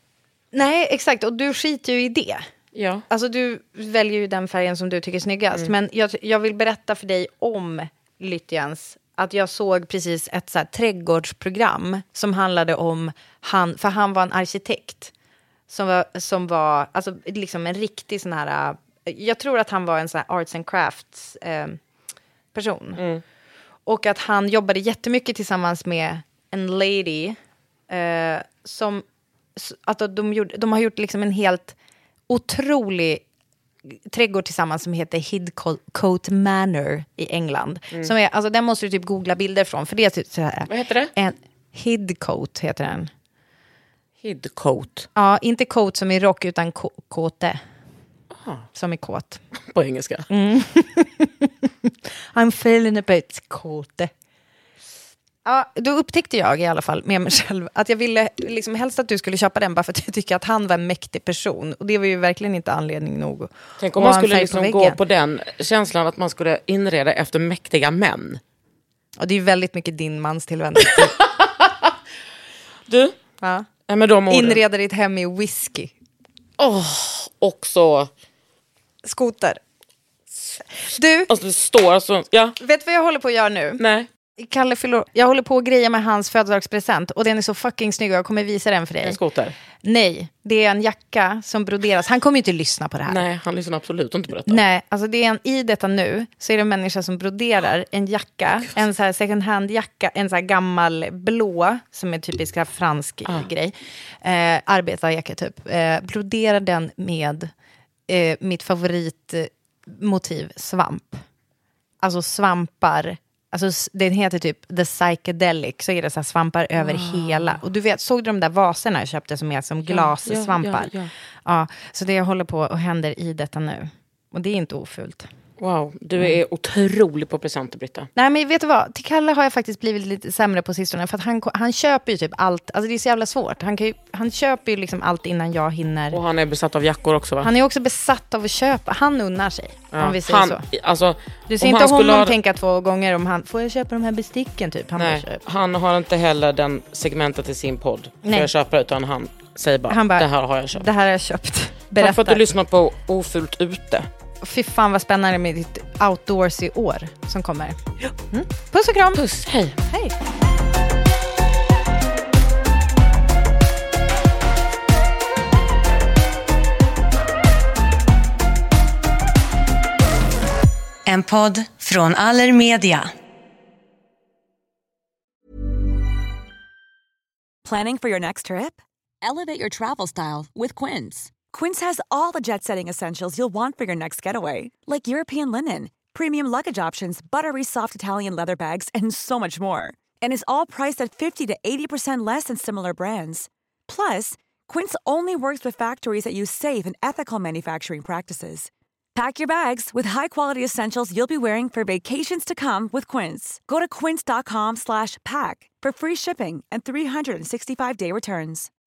Nej, exakt. Och du skiter ju i det. Ja. Alltså, du väljer ju den färgen som du tycker är snyggast. Mm. Men jag, jag vill berätta för dig om Lytjens. Att jag såg precis ett så här, trädgårdsprogram som handlade om... Han, för han var en arkitekt som var, som var alltså, liksom en riktig sån här... äh, Jag tror att han var en sån här arts and crafts eh, person. Mm. Och att han jobbade jättemycket tillsammans med en lady eh, som... s- Att de, gjorde, de har gjort liksom en helt otrolig trädgård tillsammans som heter Hidcote Manor i England. Mm. Som är, alltså, den måste du typ googla bilder från, för det är typ så här... Vad heter det? En, Hidcote heter den. Hidcote. Ja, inte coat som i rock, utan ko- kåte. Som är kåt. På engelska. Mm. I'm feeling a bit kåte. Ja, då upptäckte jag i alla fall med mig själv att jag ville liksom helst att du skulle köpa den bara för att jag tycker att han var en mäktig person. Och det var ju verkligen inte anledning nog. Tänk om Och man en skulle färg på liksom gå väggen. på den känslan att man skulle inreda efter mäktiga män. Och det är ju väldigt mycket din mans tillvändning. Du? Ja. Nej, men de orden. Inreda ditt hem i whisky. Åh, också. Skoter. Du. Alltså det står så. Ja. Vet du vad jag håller på att göra nu? Nej. Kalle fyller Jag håller på att greja med hans födelsedagspresent och den är så fucking snygg och jag kommer visa den för dig. En skoter. Nej, det är en jacka som broderas. Han kommer ju inte lyssna på det här. Nej, han lyssnar absolut inte på detta. Nej, alltså det är en, i detta nu så är det en människa som broderar en jacka, en så här second hand-jacka, en så här gammal blå, som är typisk så här fransk eh, grej, eh, arbetarjacka typ. Eh, broderar den med eh, mitt favoritmotiv, svamp. Alltså svampar, alltså s- den heter typ The Psychedelic, så är det så Ah. här svampar över hela. Och du vet, såg du de där vaserna jag köpte som är alltså som Ja, glassvampar? ja, ja. Ja, så det håller på och händer i detta nu. Och det är inte ofult. Wow, du är otrolig på presenter Britta. Nej, men vet du vad? Till Kalle har jag faktiskt blivit lite sämre på sistone. För att han, han köper ju typ allt. Alltså det är så jävla svårt. Han, kan ju, han köper ju liksom allt innan jag hinner. Och han är besatt av jackor också va? Han är också besatt av att köpa. Han unnar sig, Ja. om vi säger han, så. Alltså, Du ser om inte han skulle honom ha- tänka två gånger om han, får jag köpa de här besticken typ? Han, bara Nej, köper. han har inte heller den segmentet i sin podd. Nej. Får jag köpa utan han säger bara, Han bara, det här har jag köpt. Det här har jag köpt. Tack för att du Berätta. lyssnar på Ofult ute. Fy fan vad spännande med ditt outdoors i år som kommer. Mm. Puss och kram. Puss, hej. Hej. En podd från Allermedia. Planning for your next trip? Elevate your travel style with Quince. Quince has all the jet setting essentials you'll want for your next getaway, like European linen, premium luggage options, buttery soft Italian leather bags, and so much more. And is all priced at 50 to 80% less than similar brands. Plus, Quince only works with factories that use safe and ethical manufacturing practices. Pack your bags with high-quality essentials you'll be wearing for vacations to come with Quince. Go to quince.com slash pack for free shipping and 365-day returns.